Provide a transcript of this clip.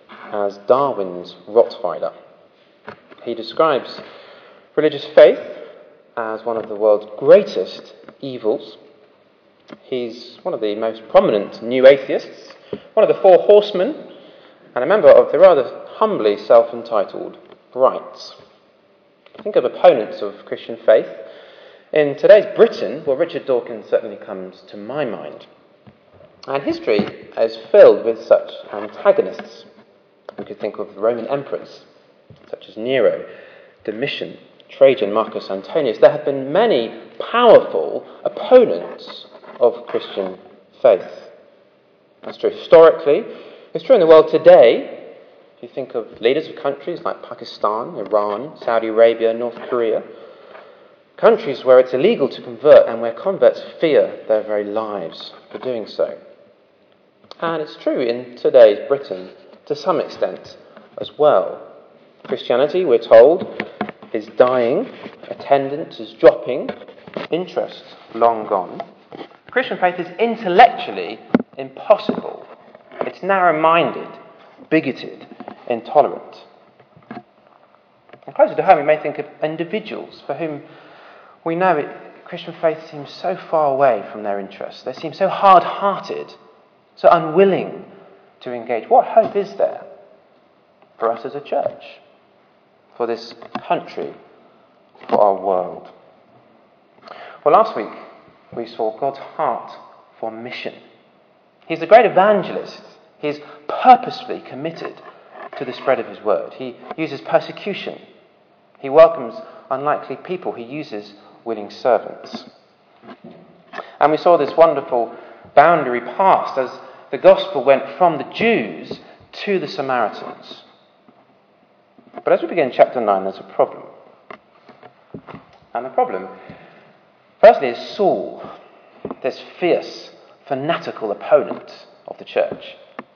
as Darwin's Rottweiler. He describes religious faith as one of the world's greatest evils. He's one of the most prominent new atheists, one of the four horsemen, and a member of the rather humbly self entitled Brights. Think of opponents of Christian faith. In today's Britain, well, Richard Dawkins certainly comes to my mind. And history is filled with such antagonists. We could think of Roman emperors, such as Nero, Domitian, Trajan, Marcus Antonius. There have been many powerful opponents of Christian faith. That's true historically. It's true in the world today. If you think of leaders of countries like Pakistan, Iran, Saudi Arabia, North Korea, countries where it's illegal to convert and where converts fear their very lives for doing so. And it's true in today's Britain to some extent as well. Christianity, we're told, is dying, attendance is dropping, interest long gone. Christian faith is intellectually impossible. It's narrow minded, bigoted, intolerant. And closer to home, we may think of individuals for whom we know it, Christian faith seems so far away from their interests. They seem so hard hearted, so unwilling to engage. What hope is there for us as a church, for this country, for our world? Well, last week we saw God's heart for mission. He's a great evangelist. He's purposefully committed to the spread of his word. He uses persecution. He welcomes unlikely people. He uses willing servants. And we saw this wonderful boundary passed as the gospel went from the Jews to the Samaritans. But as we begin chapter 9, there's a problem. And the problem, firstly, is Saul, this fierce, fanatical opponent of the church.